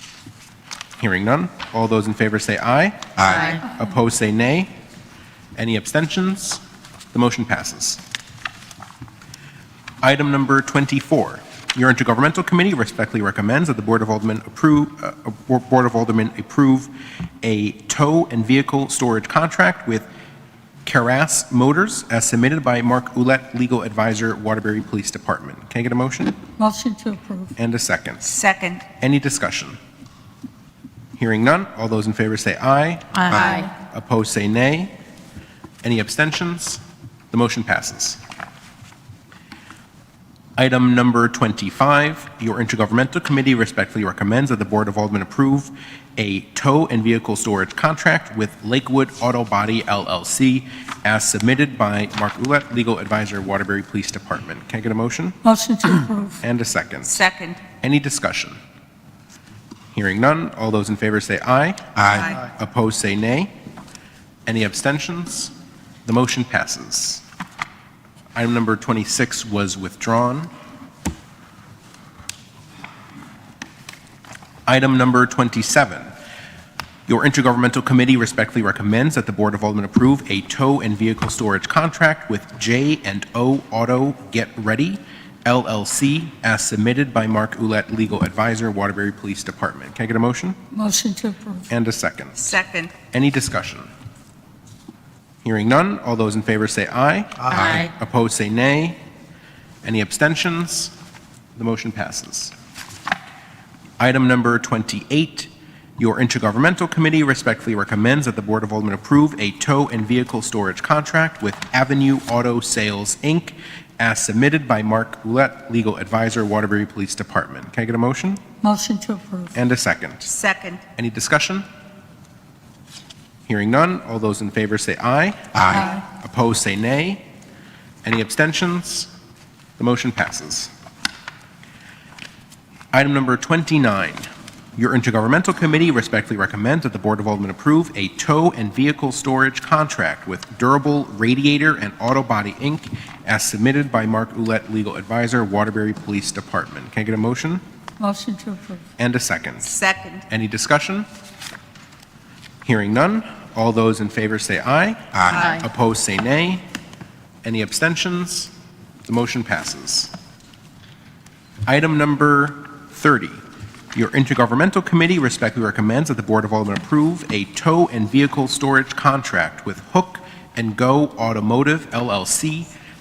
Hearing none. All those in favor say aye. Aye. Opposed, say nay. Any abstentions? The motion passes. Item number 24, your intergovernmental committee respectfully recommends that the Board of Aldermen approve, uh, uh, Bo- Board of Aldermen approve a tow and vehicle storage contract with Caras Motors as submitted by Mark Ouellette, Legal Advisor, Waterbury Police Department. Can I get a motion Motion to approve. and a second? Second. Any discussion? Hearing none, all those in favor say aye. Aye. Opposed, say nay. Any abstentions? The motion passes. Item number 25, your intergovernmental committee respectfully recommends that the Board of Aldermen approve a tow and vehicle storage contract with Lakewood Auto Body LLC as submitted by Mark Ulett, Legal Advisor, Waterbury Police Department. Can I get a motion Motion to approve. and a second? Second. Any discussion? Hearing none, all those in favor say aye. Aye. Opposed, say nay. Any abstentions? The motion passes. Item number 26 was withdrawn. Item number 27, your intergovernmental committee respectfully recommends that the Board of Aldermen approve a tow and vehicle storage contract with J and O Auto Get Ready LLC as submitted by Mark Ulett, Legal Advisor, Waterbury Police Department. Can I get a motion Motion to approve. and a second? Second. Any discussion? Hearing none, all those in favor say aye. Aye. Opposed, say nay. Any abstentions? The motion passes. Item number 28, your intergovernmental committee respectfully recommends that the Board of Aldermen approve a tow and vehicle storage contract with Avenue Auto Sales, Inc., as submitted by Mark Roulette, Legal Advisor, Waterbury Police Department. Can I get a motion Motion to approve. and a second? Second. Any discussion? Hearing none, all those in favor say aye. Aye. Opposed, say nay. Any abstentions? The motion passes. Item number 29, your intergovernmental committee respectfully recommends that the Board of Aldermen approve a tow and vehicle storage contract with Durable Radiator and Auto Body, Inc., as submitted by Mark Ulett, Legal Advisor, Waterbury Police Department. Can I get a motion Motion to approve. and a second? Second. Any discussion? Hearing none. All those in favor say aye. Aye. Opposed, say nay. Any abstentions? The motion passes. Item number 30, your intergovernmental committee respectfully recommends that the Board of Aldermen approve a tow and vehicle storage contract with Hook and Go Automotive LLC